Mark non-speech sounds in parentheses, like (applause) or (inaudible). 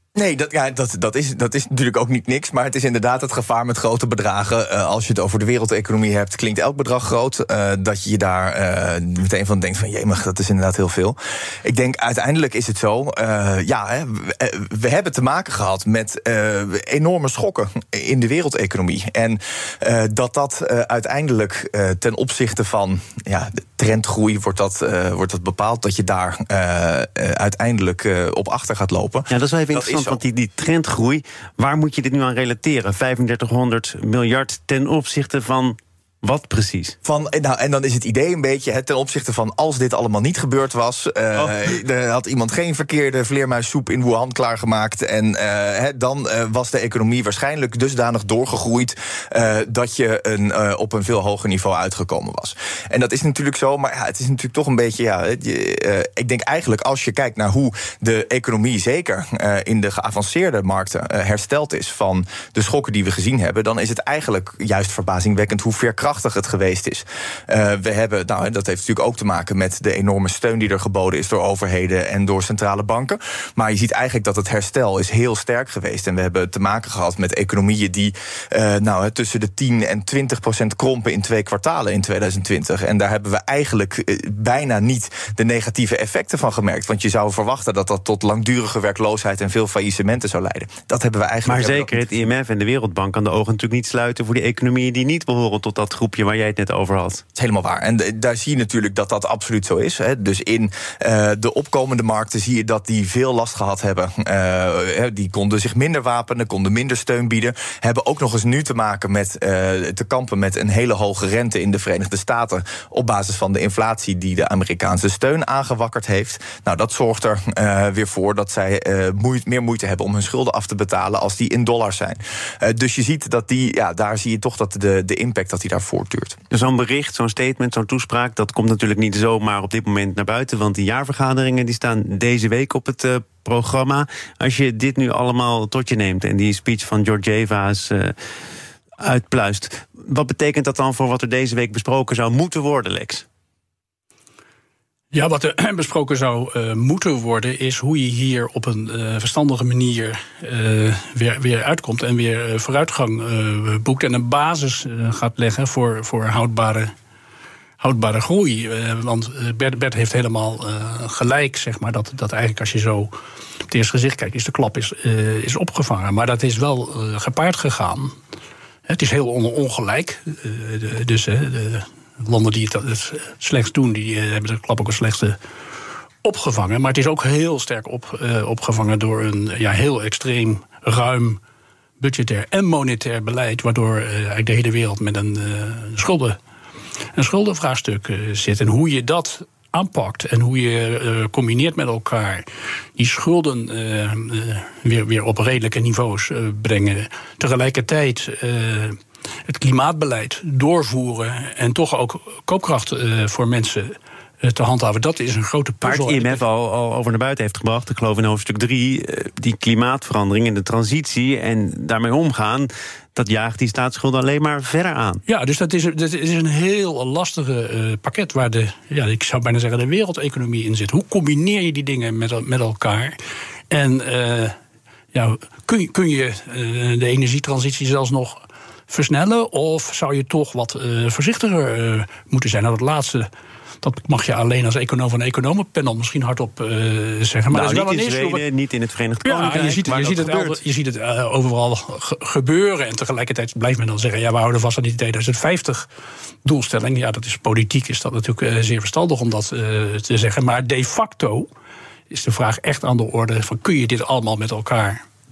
Nee, dat, ja, dat, dat, is, dat is natuurlijk ook niet niks. Maar het is inderdaad het gevaar met grote bedragen. Uh, als je het over de wereldeconomie hebt, klinkt elk bedrag groot. Uh, dat je je daar uh, meteen van denkt van... jee, dat is inderdaad heel veel. Ik denk uiteindelijk is het zo... ja, hè, we, we, hebben te maken gehad met enorme schokken in de wereldeconomie. En dat dat uiteindelijk ten opzichte van ja, trendgroei... wordt dat, wordt dat bepaald dat je daar uiteindelijk op achter gaat lopen. Ja, dat is wel even interessant want die, die trendgroei, waar moet je dit nu aan relateren? 3500 miljard ten opzichte van wat precies? Van, nou, en dan is het idee een beetje hè, ten opzichte van als dit allemaal niet gebeurd was. Uh, oh. (laughs) Er had iemand geen verkeerde vleermuissoep in Wuhan klaargemaakt. En uh, hè, dan uh, was de economie waarschijnlijk dusdanig doorgegroeid. dat je een, op een veel hoger niveau uitgekomen was. En dat is natuurlijk zo, maar ja, het is natuurlijk toch een beetje. Ja, ik denk eigenlijk als je kijkt naar hoe de economie, zeker in de geavanceerde markten, hersteld is van de schokken die we gezien hebben. dan is het eigenlijk juist verbazingwekkend hoe veerkrachtig krachtig het geweest is. Uh, we hebben, nou, dat heeft natuurlijk ook te maken met de enorme steun die er geboden is door overheden en door centrale banken. Maar je ziet eigenlijk dat het herstel is heel sterk geweest. En we hebben te maken gehad met economieën die uh, nou, tussen de 10 en 20 procent krompen in twee kwartalen in 2020. En daar hebben we eigenlijk uh, bijna niet de negatieve effecten van gemerkt. Want je zou verwachten dat dat tot langdurige werkloosheid en veel faillissementen zou leiden. Dat hebben we eigenlijk. Maar zeker het IMF en de Wereldbank aan de ogen natuurlijk niet sluiten voor die economieën die niet behoren tot dat groepje waar jij het net over had. Dat is helemaal waar. En daar zie je natuurlijk dat dat absoluut zo is. Hè. Dus in uh, de opkomende markten zie je dat die veel last gehad hebben. Uh, die konden zich minder wapenen, konden minder steun bieden. Hebben ook nog eens nu te maken met te kampen met een hele hoge rente in de Verenigde Staten. Op basis van de inflatie die de Amerikaanse steun aangewakkerd heeft. Nou, dat zorgt er weer voor dat zij meer moeite hebben om hun schulden af te betalen als die in dollars zijn. dus je ziet dat die, ja, daar zie je toch dat de, de impact dat die daar voortduurt. Zo'n bericht, zo'n statement, zo'n toespraak, dat komt natuurlijk niet zomaar op dit moment naar buiten. Want die jaarvergaderingen die staan deze week op het uh, programma. Als je dit nu allemaal tot je neemt en die speech van Georgieva's uh, uitpluist. Wat betekent dat dan voor wat er deze week besproken zou moeten worden, Lex? Ja, wat er (clears throat) besproken zou uh, moeten worden, is hoe je hier op een uh, verstandige manier uh, weer, weer uitkomt en weer vooruitgang boekt en een basis gaat leggen voor, voor houdbare, houdbare groei. want Bert, Bert heeft helemaal gelijk, zeg maar, dat, dat eigenlijk als je zo op het eerste gezicht kijkt, is de klap is, is opgevangen. Maar dat is wel gepaard gegaan Het is heel ongelijk. dus de landen die het het slechtst doen, die hebben de klap ook het slechtste opgevangen. Maar het is ook heel sterk op, opgevangen door een ja, heel extreem ruim budgetair en monetair beleid, waardoor eigenlijk de hele wereld met een, schulden, een schuldenvraagstuk zit. En hoe je dat aanpakt en hoe je combineert met elkaar die schulden weer, weer op redelijke niveaus brengen. Tegelijkertijd het klimaatbeleid doorvoeren en toch ook koopkracht voor mensen te handhaven. Dat is een grote puzzel. Waar het IMF al, al over naar buiten heeft gebracht, ik geloof in hoofdstuk 3, die klimaatverandering en de transitie en daarmee omgaan dat jaagt die staatsschuld alleen maar verder aan. Ja, dus dat is, dat is een heel lastige uh, pakket waar de, ja, ik zou bijna zeggen, de wereldeconomie in zit. Hoe combineer je die dingen met, met elkaar? En uh, ja, kun, kun je uh, de energietransitie zelfs nog versnellen? Of zou je toch wat voorzichtiger moeten zijn? Nou, dat laatste dat mag je alleen als econoom van een economenpanel misschien hardop uh, zeggen. Maar nou, dat is wel niet in Zweden, niet in het Verenigd Koninkrijk. Ja, je ziet, je ziet, het, je ziet het uh, overal gebeuren. En tegelijkertijd blijft men dan zeggen... ja, we houden vast aan die 2050-doelstelling. Ja, dat is politiek, is dat natuurlijk uh, zeer verstandig om dat te zeggen. Maar de facto is de vraag echt aan de orde... van kun je dit allemaal met elkaar